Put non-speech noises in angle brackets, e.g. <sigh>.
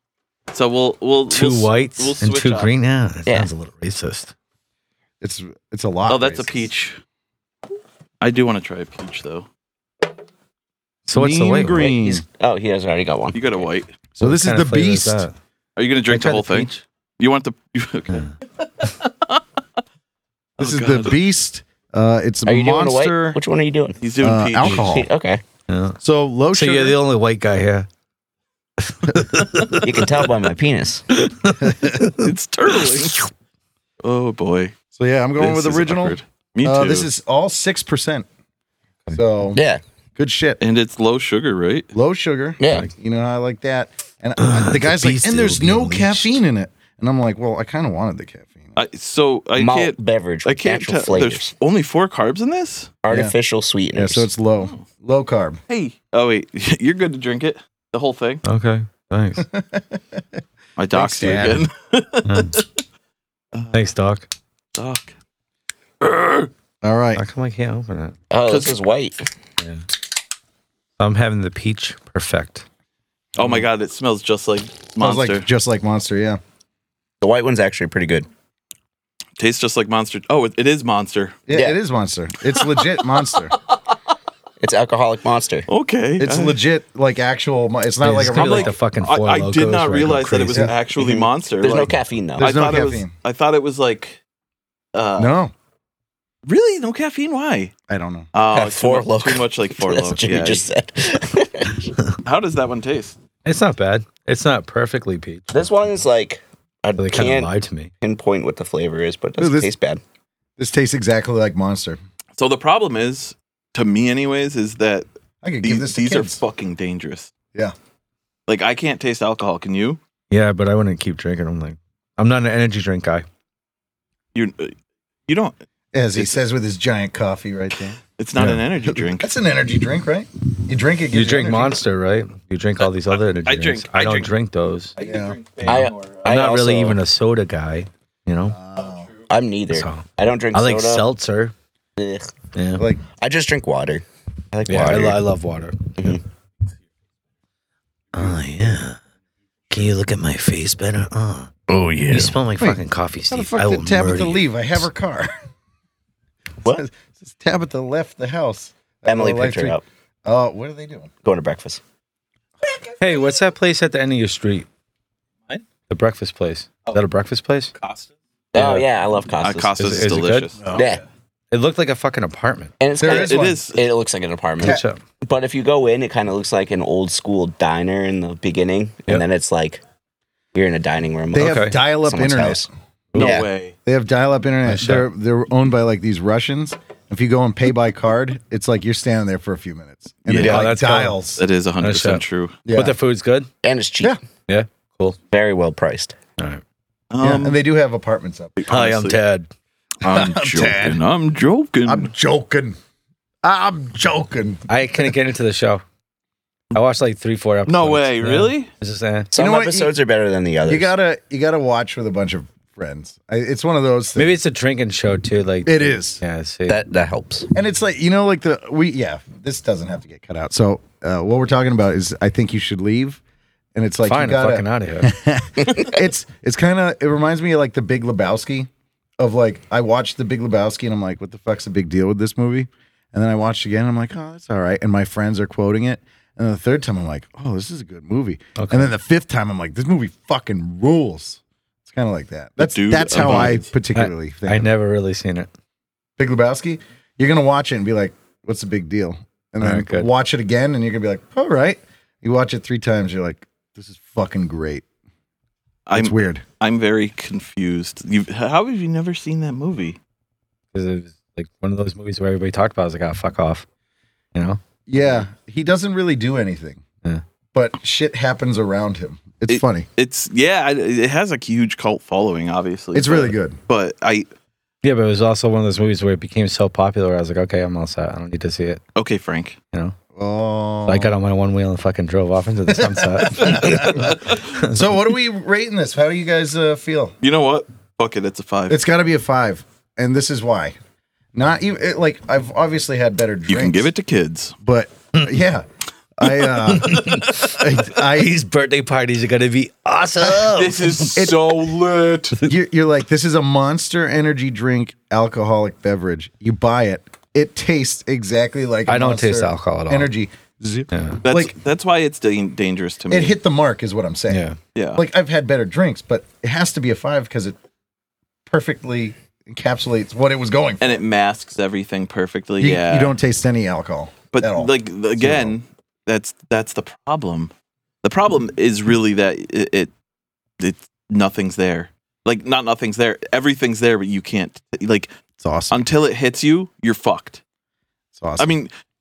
So we'll we'll 2 we'll s- whites we'll and switch two up. green. Yeah, that Yeah. sounds a little racist. It's it's a lot. Oh, that's a racist. peach. I do want to try a peach though. So what's the Mean white? one? green. He's, oh, he has already got one. You got a white. So What this is kind of the flavor beast. that? Are you gonna drink Can I the try whole thing? peach? You want the? <laughs> oh, Okay. Yeah. This Oh, is God. the beast. Uh, it's a Are you doing a monster. white? Which one are you doing? He's doing Uh, peach. alcohol. See, Okay, Oh, Yeah. So low So sugar. you're the only white guy here. you can tell by my penis. <laughs> It's turtling. oh boy. so yeah, I'm going This with is original. awkward. Me too. Uh, this is all six percent. So Yeah, good shit. and it's low sugar, right? Low sugar. Yeah. Like, you know I like that. And uh, the the guy's like, beast and that there's will be no unleashed." caffeine in it. And I'm like, well, I kind of wanted the caffeine. I, so I malt can't. beverage with I can't natural tell. flavors, There's only four carbs in this. artificial yeah, sweeteners. so it's low, low carb. Hey. Oh wait, <laughs> you're good to drink it. The whole thing. Okay. Thanks. I doxed you Dad. <laughs> again. Yeah. <laughs> Thanks, Doc. Doc. All right. How come I can't open it? oh, this is white. I'm having the peach perfect. Oh my god, it smells just like Smells monster. like just like monster. Yeah. The white one's actually pretty good. Tastes just like monster. Oh, it, it is monster. yeah. Yeah. It is monster. It's <laughs> legit monster. It's alcoholic monster. Okay. It's I- legit like actual. Mo- it's not It's like a gonna be real- like the fucking I, four I did not locos where I go realize that it was crazy. actually Mhm. monster. There's no like, caffeine though. Mm-hmm. There's I no thought it was. caffeine. I thought it was like. Uh, no. Really? No caffeine? Why? I don't know. Oh, <laughs> Have it's Four too, much, too Loko. much like four That's low. what Jimmy Yeah. just said. <laughs> How does that one taste? It's not bad. It's not perfectly peach. this one is like I But they kind of can't lied to me. pinpoint what the flavor is, but it doesn't Ooh, this- taste bad. This tastes exactly like monster. So the problem is, to me, anyways, is that I could give these, this to these are kids. fucking dangerous. Yeah. Like I can't taste alcohol. Can you? Yeah, but I wouldn't keep drinking. I'm like, I'm not an energy drink guy. You. uh, You don't. As he It's- says with his giant coffee right there. It's not Yeah. an <laughs> energy drink. That's an energy drink, right? You drink it. gives You drink energy. Monster, right? You drink all these other energy I drinks. drink- I, I don't drink- drink, those. Yeah. I- I'm I not really also- even a soda guy, you know? Wow. I'm neither. So I don't drink I like soda. seltzer. Ugh. Yeah. Like I just drink water. I like Yeah, I, Mm-hmm. water. lo- I love water. Mhm. Oh yeah. Can you look at my face better? Oh, Oh yeah. you smell like Wait, fucking coffee, how the Steve. I fuck will did Tabitha murder you. leave? I have her <laughs> car. What? It says Tabitha left the house. Emily Well, I picked her think- up. Oh, what are they doing? Going to breakfast. Hey, what's that place at the end of your street? Mine? The breakfast place. Is that a breakfast place? Costa. Oh yeah, I love Uh, Costas. Costa's Is is, it- is it good? delicious. Yeah, It looked like a fucking apartment. and it's There kinda- is It one. is. it looks like an apartment. What's up? But if you go in, it kind of looks like an old school diner in the beginning, Yep. and then it's like you're in a dining room. They of Okay. have dial-up someone's internet. house. No Yeah. way. They have dial-up internet. Nice shot. they're they're owned by like these Russians. If you go and pay by card, it's like you're standing there for a few minutes. And Yeah. they Oh, like that's cool. dials. That is 100% shot. true. Yeah. But the food's good. and it's cheap. Yeah. Yeah. Cool. Very well priced. All right. Yeah, Um, and they do have apartments up. Hi, I'm honestly, <laughs> Ted. I'm Ted. joking. I'm joking. I'm joking. I'm joking. I couldn't get into the show. I watched like three, four episodes. no way. Yeah. Really? It's just, eh. Some know what? episodes are better than the others. You gotta you gotta watch with a bunch of friends. I, it's one of those. Things. Maybe it's a drinking show too. Like It is. Yeah. See. that. That helps. and it's like you know, like the we yeah. This doesn't have to get cut out. So uh, what we're talking about is I think you should leave. And it's like Fine. you gotta, I'm fucking out of here. it's it's kind of it reminds me of like the Big Lebowski, of like I watched the Big Lebowski and I'm like, what the fuck's the big deal with this movie? And then I watched again and I'm like, oh, that's all right. And my friends are quoting it. And then the third time I'm like, oh, this is a good movie. <laughs> And then the fifth time I'm like, this movie fucking rules. It's kind of like that. That's Dude, that's how I'm- I particularly think. I never really seen it. Big Lebowski. You're gonna watch it and be like, what's the big deal? And All then right, good. watch it again and you're gonna be like, all right. You watch it three times, you're like, this is fucking great. It's I'm, weird. I'm very confused. You, how have you never seen that movie? because it was like one of those movies where everybody talked about. it. I was like, "Ah, fuck off," you know. Yeah, he doesn't really do anything. Yeah. But shit happens around him. It's It- funny. It's yeah. It, it has a huge cult following. Obviously, It's really good. But I Yeah, but it was also one of those movies where it became so popular. I was like, "Okay, I'm all set. I don't need to see it." okay, Frank. You know, Oh. So I got on my one wheel and fucking drove off <laughs> into the sunset. Oh. so what are we rating this? How do you guys uh, feel? You know what? Fuck it, it's a five. <laughs> It's got to be a five, and this is why. Not even it, like I've obviously had better drinks. you can give it to kids. <laughs> but yeah, I, uh, I, I <laughs> These birthday parties are gonna be Oh. awesome. This <laughs> is so lit. you're, you're like, this is a monster energy drink, alcoholic beverage. You buy it. It tastes exactly like I I don't taste alcohol at all. Energy. Zip. That's Like- that's why it's dan- dangerous to me. It hit the mark, is what I'm saying. Yeah. yeah. Like I've had better drinks, but it has to be a five because it perfectly encapsulates what it was going. for. and it masks everything perfectly. You, yeah. you don't taste any alcohol. but at all. like th- again, that's that's the problem. The problem is really that it, it it nothing's there. Like not nothing's there. Everything's there, but you can't like It's awesome. until it hits you, you're fucked. It's awesome. I mean,